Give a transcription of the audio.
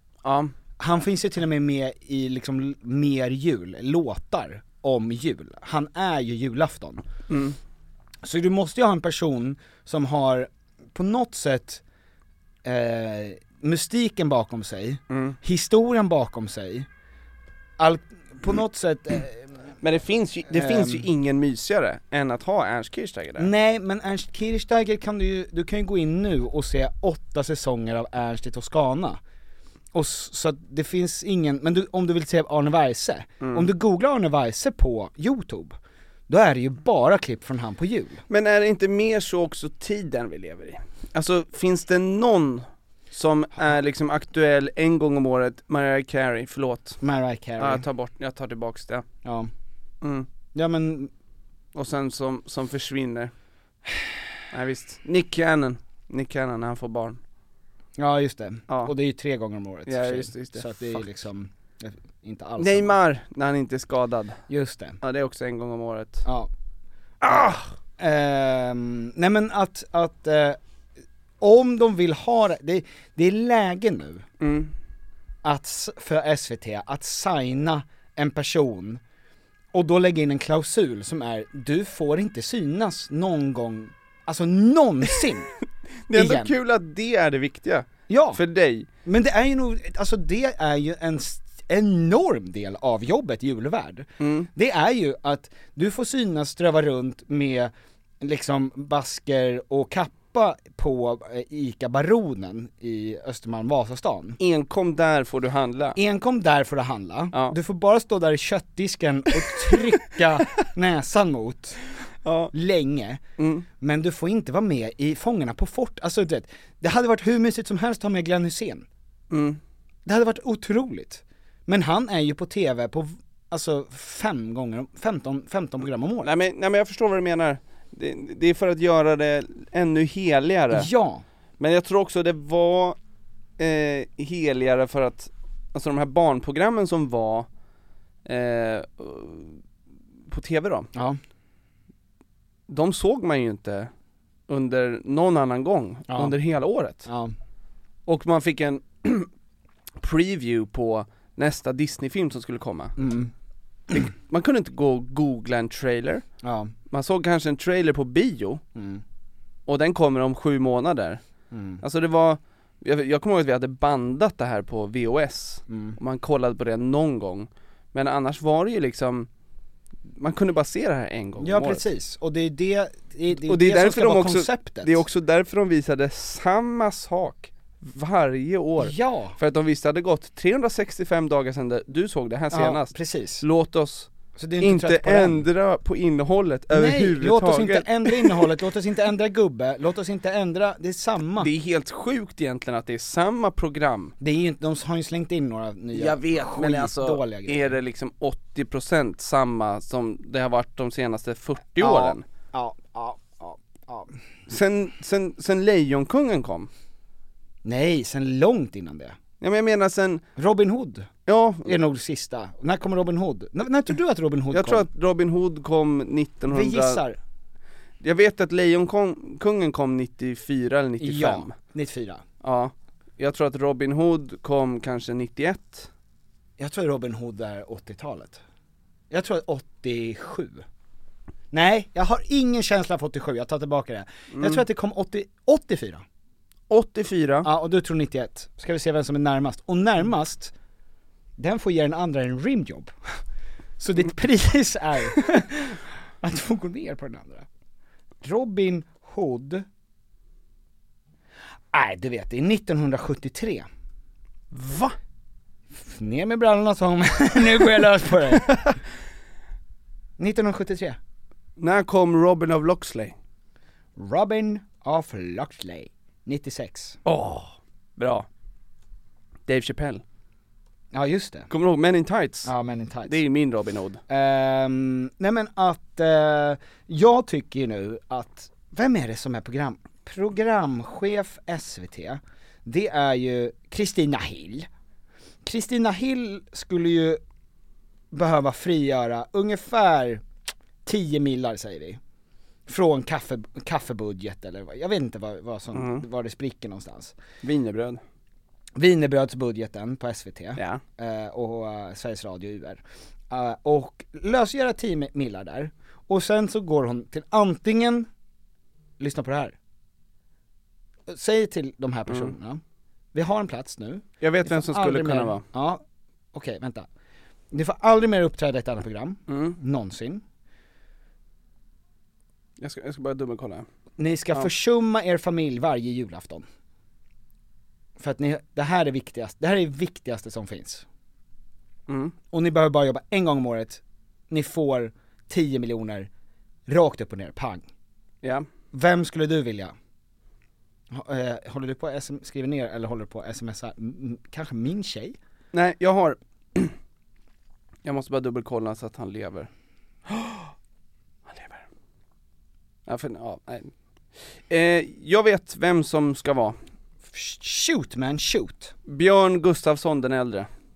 Ja, han finns ju till och med med i liksom l- mer jul, låtar om jul. Han är ju julafton. Så du måste ju ha en person som har på något sätt eh, mystiken bakom sig, historien bakom sig, all, på något sätt eh, men det finns ju, det finns ju ingen mysigare än att ha Ernst Kirchsteiger där. Ehm. Nej men Ernst Kirchsteiger kan du ju, du kan ju gå in nu och se åtta säsonger av Ernst i Toscana och s- så att det finns ingen, men du, om du vill se Arne Weise, Mm. om du googlar Arne Weise på youtube, då är det ju bara klipp från han på jul. Men är det inte mer så också tiden vi lever i? Alltså finns det någon som är liksom aktuell en gång om året, Mariah Carey, förlåt, Mariah ja, Carey. jag tar bort, jag tar tillbaks det, Ja. Mm. Ja men, och sen som, som försvinner Nej visst, Nick Cannon, Nick Cannon när han får barn ja just det. Ja. Och det är ju tre gånger om året. i och Ja, för sig. just det, just det. Så att det är Fuck. liksom, eh, inte alls samma. Neymar, när han inte är skadad, Just det. ja det är också en gång om året Ja. Ah! Ehm, nej men att, att eh, om de vill ha det, det, det är läge nu mm. att, s- för SVT att signa en person och då lägga in en klausul som är du får inte synas någon gång, alltså någonsin! Det är ändå Igen. kul att det är det viktiga, Ja, för dig men det är ju nog, alltså det är ju en s- enorm del av jobbet i julvärd. Det är ju att du får synas ströva runt med liksom basker och kappa på eh, ICA Baronen i Östermalm, Vasastan. Enkom där får du handla Enkom där får du handla, Ja. du får bara stå där i köttdisken och trycka näsan mot Ja. Mm. länge, men du får inte vara med i Fångarna på fort, alltså du vet, det hade varit hur mysigt som helst att ha med Glenn Hussein Mm. Det hade varit otroligt, men han är ju på TV på, v- alltså fem gånger, 15, 15 program om året Nej men, nej men jag förstår vad du menar, det, det är för att göra det ännu heligare Ja, Men jag tror också det var eh, heligare för att, alltså de här barnprogrammen som var eh, på tv då, ja, de såg man ju inte under någon annan gång Ja. under hela året. ja, Och man fick en preview på nästa Disney-film som skulle komma. mm, Man kunde inte gå och googla en trailer, ja, man såg kanske en trailer på bio mm, och den kommer om sju månader. mm. Alltså det var, jag, jag kommer ihåg att vi hade bandat det här på VOS, Mm. och man kollade på det någon gång Men annars var det ju liksom, man kunde bara se det här en gång Ja om året. precis, och det är det, det, är- det, är Och det det är som därför ska de vara också- konceptet Det är också därför de visade samma sak varje år Ja! För att de visste att det hade gått 365 dagar sedan det- du såg det här senast Ja, precis. Låt oss Så det är inte, trött på den. ändra på innehållet Nej, överhuvudtaget låt oss inte ändra innehållet, låt oss inte ändra gubbe, låt oss inte ändra, det är samma. Det Det, är helt sjukt egentligen att det är samma program är ju inte, de har ju slängt in några nya Jag vet, men alltså skitdåliga grejer. är det liksom 80% samma som det har varit de senaste 40 åren? Ja, ja, ja, ja. Sen, sen, sen Lejonkungen kom? Nej, sen långt innan det. Ja men jag menar sen, Robin Hood ja, är nog det sista. När kom Robin Hood? När, när tror du att Robin Hood jag kom? tror att Robin Hood kom 1900 Vi gissar. Jag vet att Lejonkungen kom 94 eller 95 Ja, 94. Ja. Jag tror att Robin Hood kom kanske 91 Jag tror Robin Hood är 80-talet. Jag tror att 87. Nej, jag har ingen känsla för 87, jag tar tillbaka det. Jag Mm. tror att det kom 80, 84. 84 Ja, och du tror 91. Ska vi se vem som är närmast. Och närmast, den får ge den andra en rimjobb. Så ditt pris är att få gå ner på den andra. Robin Hood. Nej, du vet, det är 1973. Va? Ner med brallorna Tom, nu går jag lös på dig. 1973. När kom Robin of Loxley? Robin of Loxley. 96. Åh, bra Dave Chappelle Ja, just det. Kommer du ihåg Men in Tights? Ja, Men in Tights. Det är ju min Robin Hood Ehm, nej men att, eh, jag tycker ju nu att, vem är det som är program, programchef SVT? Det är ju Kristina Hill. Kristina Hill skulle ju behöva frigöra ungefär 10 millar säger vi. Från kaffe, kaffebudget eller vad, jag vet inte vad, vad som, var det spricker någonstans. Wienerbröd Wienerbrödsbudgeten på SVT Ja eh, och eh, Sveriges Radio UR. Eh, och lösgöra 10 mi- millar där, och sen så går hon till antingen, lyssna på det här, säg till de här personerna, vi har en plats nu. Jag vet Ni vem får Mm. som skulle Alltså, aldrig kunna mer, vara Ja, okej vänta. Ni får aldrig mer uppträda i ett annat program, Mm. någonsin. jag ska, jag ska bara dubbelkolla Ni ska försumma er familj varje julafton. För att ni, det här är viktigast, det här är det viktigaste som finns. Mm. Och ni behöver bara jobba en gång om året, ni får 10 miljoner, rakt upp och ner, pang. Ja, Vem skulle du vilja? Ha- eh, Håller du på att sm- skriva ner eller håller du på att smsa, M- m- kanske min tjej? nej jag har Jag måste bara dubbelkolla så att han lever Han lever Ja, för, ja, nej. Eh, jag vet vem som ska vara Sh- Shoot man, shoot! Björn Gustafsson den äldre